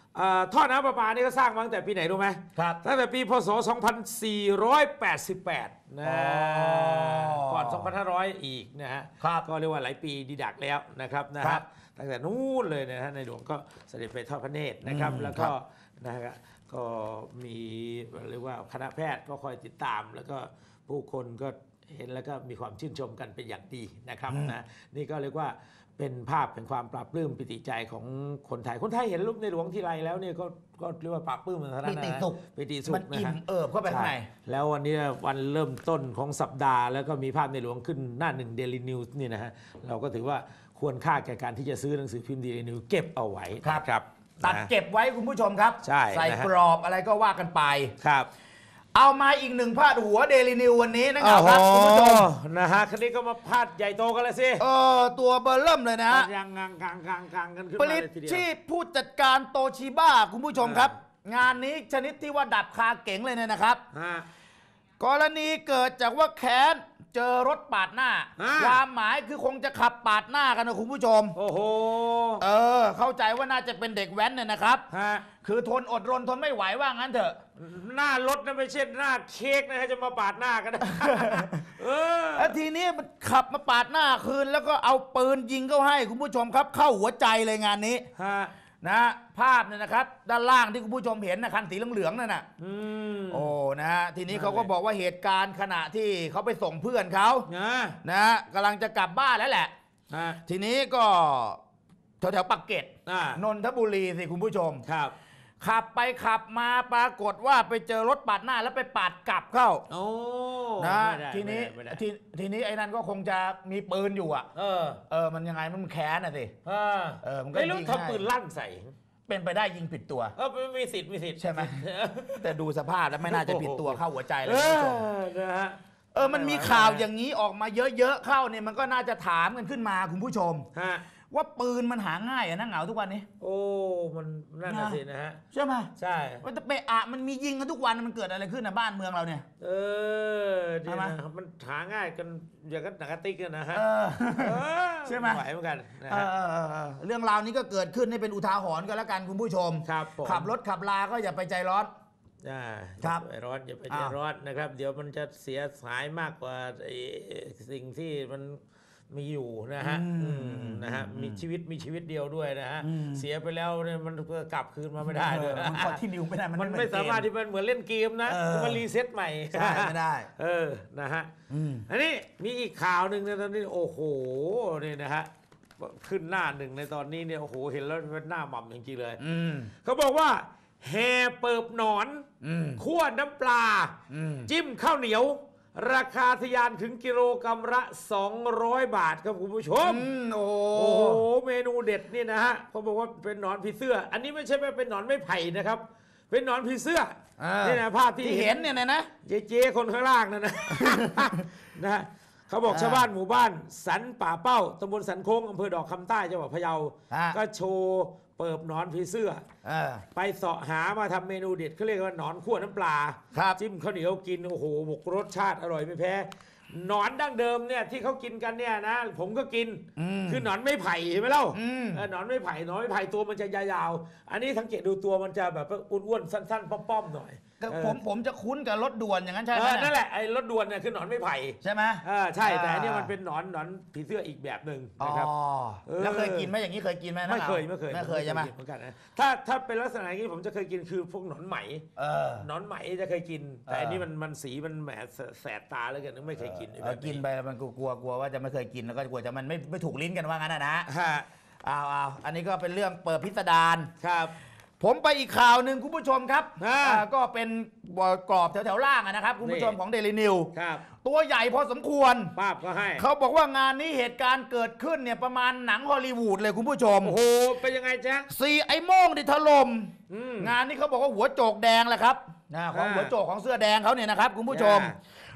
ท่อน้ำประปานี่ก็สร้างมาตั้งแต่ปีไหนรู้ไหมครับ ตั้งแต่ปีพศ 2488 นะอ๋อก่อน 2500 อีกนะฮะครับก็เรียกว่าหลายปีดีดักแล้วนะครับนะครัฮะบตั้งแต่นู้นเลยนะฮะในหลวงก็เสด็จไปทอดพระเนตรนะครับอืมแล้วครัก็บนะฮะก็มีเรียกว่าคณะแพทย์ก็คอยติดตามแล้วก็ผู้คนก็เห็นแล้วก็มีความชื่นชมกันเป็นอย่างดีนะครับนะนี่ก็เรียกว่า เป็นภาพเป็นความปราบปลื้มปิติใจของคนไทย คนไทยเห็นรูปในหลวงทีไรแล้วเนี่ยก็ก็เรียกว่าปราบปลื้มเหมือนกันนะปิติสุข ปิติสุขมันนะอิ่มฮะ เอิบเข้าไปข้างในใช่แล้ววันนี้วันเริ่มต้นของสัปดาห์ แล้วก็มีภาพในหลวงขึ้นหน้าหนึ่งเดลินิวส์นี่นะฮะ เราก็ถือว่าควรค่าแก่การที่จะซื้อหนังสือพิมพ์เดลินิวเก็บเอาไว้ครับ นะครับตัดนะ เก็บไว้คุณผู้ชมครับ ใช่ใส่นะฮะ กรอบอะไรก็ว่ากันไป ครับ เอามาอีกหนึ่งพาดหัวเดลินิววันนี้นะครับครับคุณผู้ชมนะฮะคันนี้ก็มาพาดใหญ่โตกันเลยสิ เออตัวเบอร์เริ่มเลยนะฮะยังกลางกลางกลางกลางกันขึ้นปมาริเลยทีเดียวชีพผู้จัดการโตชิบ้าคุณผู้ชมอ่าครับ งานนี้ชนิดที่ว่าดับคาเก๋งเลยเนี่ยนะครับฮะกรณีเกิดจากว่าแค้น เจอรถปาดหน้า อ่า ความหมายคือคงจะขับปาดหน้ากันนะคุณผู้ชม โอ้โหเออ เข้าใจว่าน่าจะเป็นเด็กแว้นเนี่ยนะครับ ฮะคือทนอดรนทนไม่ไหวว่างั้นเถอะ หน้ารถนะไม่ใช่หน้าเค้กนะฮะจะมาปาดหน้ากันเออแล้วทีนี้มันขับมาปาดหน้าคืน แล้วก็เอาปืนยิงเข้าให้คุณผู้ชมครับ เข้าหัวใจเลยงานนี้ ฮะ นะภาพเนี่ยนะครับ ด้านล่างที่คุณผู้ชมเห็นนะคันสีเหลืองๆนั่นน่ะอืมโอ้นะฮะทีนี้นั่นเขาก็เลยบอกว่าเหตุการณ์ขณะที่เขาไปส่งเพื่อนเขานะนะฮะกำลังจะกลับบ้านแล้วแหละฮะทีนี้ก็แถวๆปักเกร็ดอ่านนทบุรีสิคุณผู้ชม ครับ ขับไปขับมาปรากฏว่าไปเจอรถปาดหน้าแล้วไปปาดกลับเข้าโอ้นะไม่ได้ทีนี้ไม่ได้ไม่ได้ทีทีนี้ไอ้นั่นก็คงจะมีปืนอยู่อะ เออเออมันยังไงมันแค้นอะสิ เออเออมันก็ไม่รู้ยิงให้ ทำปืนลั่นใส่เป็นไปได้ยิงผิดตัว เออไม่มีสิทธิ์มีสิทธิ์ใช่ไหม แต่ดูสภาพแล้วไม่น่าจะผิดตัวเข้าหัวใจเลเอยคุณผู้ชมอนะฮะ เออมันมีข่าวอย่างนี้ออกมาเยอะๆเข้าเนี่ยมันก็น่าจะถามกันขึ้นมาคุณผู้ชม ฮะ ว่าปืนมันหาง่ายอะนะเหงาทุกวันนี้ โอ้ มันนั่นน่ะสินะฮะ ใช่ไหมใช่มันจะไปอะมันมียิงกันทุกวันมันเกิดอะไรขึ้นนะบ้านเมืองเราเนี่ย เออเดี๋ยวใช่ไหมนะมันหาง่ายกันอย่างกับหนังกระติกกันนะฮะเออเออใช่ไหมไหวเหมือนกันนะเอฮะอเออเออเออเรื่องราวนี้ก็เกิดขึ้นให้เป็นอุทาหรณ์ก็แล้วกันคุณผู้ชมครับผมขับรถขับลาก็อย่าไปใจร้อนอ่าครับอย่าไปร้อนอย่าไปใจอ้าวร้อนนะครับ เดี๋ยวมันจะเสียหายมากกว่าไอ้สิ่งที่มัน มีอยู่นะฮะอืมนะฮะมีชีวิตมีชีวิตเดียวด้วยนะฮะเสียไปแล้วเนี่ยมันก็กลับคืนมาไม่ได้ด้วยเออมันคอนที่นิวไม่ได้มันมันเหอไม่เกสามารถที่มันเหมือนเล่นเกมนะเออจะมารีเซ็ตใหม่ใช่ไม่ได้ เออนะฮะอืมอันนี้มีอีกข่าวหนึ่งนะตอนนี้โอ้โหนี่นะฮะขึ้นหน้าหนึ่งในตอนนี้เนี่ยโอ้โหเห็นแล้วเป็นหน้าหม่ำจริงๆเลยอืมเขาบอกว่าแห่เปิบหนอนอืมขั้วน้ำปลาอืมจิ้มข้าวเหนียว ราคาทะยานถึงกิโลกรัมละ 200 บาทครับคุณผู้ชมอืมโอ้โอ้โห เมนูเด็ดนี่นะฮะเขาบอกว่าเป็นหนอนผีเสื้อ อันนี้ไม่ใช่ว่าเป็นหนอนไม้ไผ่นะครับ เป็นหนอนผีเสื้อเออนี่นะภาพที่ที่เห็นเนี่ยนะนะเจ๊เจ๊คนข้างล่างนั่นนะนะฮะเขาบอกอ่าชาวบ้านหมู่บ้าน สันป่าเป้าตำบลสันโค้งอำเภอดอกคำใต้จังหวัดพะเยาฮะก็โชว์ เปิบหนอนผีเสื้อ เออ ไปเสาะหามาทำเมนูเด็ดเขาเรียกว่าหนอนขั่วน้ำปลา ครับ จิ้มข้าวเหนียวกิน โอ้โหบกรสชาติอร่อยไม่แพ้หนอนดั้งเดิมเนี่ยที่เขากินกันเนี่ยนะ ผมก็กิน อืม คือหนอนไม่ไผ่ใช่ไหมเล่าอืม เออหนอนไม่ไผ่หนอนไม่ไผ่ตัวมันจะยาวๆอันนี้สังเกตดูตัวมันจะแบบอ้วนๆสั้นๆป้อมๆหน่อย ก็เออผมผมจะคุ้นกับรถด่วนอย่างนั้นใช่เอไหมอนั่นแหละไอ้รถด่วนเนี่ยคือหนอนไม่ไผ่ใช่ไหมเออใช่แต่อันเนี้ยอ่ามัมันเป็นหนอนหนอนผีเสื้ออีกแบบหนึ่งอ๋อนะครับ เออ แล้วเคยกินไหมอย่างนี้เคยกินไหมไม่เคยน้าไม่เคยไม่เคยใช่ไหมกินเหมือนกันนะถ้าถ้าเป็นลักษณะอย่างนี้ผมจะเคยกินคือพวกหนอนไหมเออ หนอนไหมจะเคยกิน แต่เอออัอันนี้มันมันสีมันแหมแสแสบตาแล้วกันไม่เคยกินเออกินไปแล้วมันกลัวกลัวว่าจะไม่เคยกินแล้วก็กลัวจะมันไม่ไม่ถูกลิ้นกันว่างั้นนะนะฮะเอาเอาอันนี้ก็เป็นเรื่องเปิดพิสดารครับ ผมไปอีกข่าวหนึ่งคุณผู้ชมครับอ่าอ่าก็เป็นกรอบแถวๆล่างอะนะครับ คุณผู้ชมนี่ ของเดลินิวครับตัวใหญ่พอสมควร ป้าบก็ให้ เขาบอกว่างานนี้เหตุการณ์เกิดขึ้นเนี่ยประมาณหนังฮอลลีวูดเลยคุณผู้ชม โอ้โห เป็นยังไงจ๊ะ ซีไอ้โม่งดิถล่มอืมงานนี้เขาบอกว่าหัวโจกแดงแหละครับนะของอ่าหัวโจกของเสื้อแดงเขาเนี่ยนะครับคุณผู้ชมจ้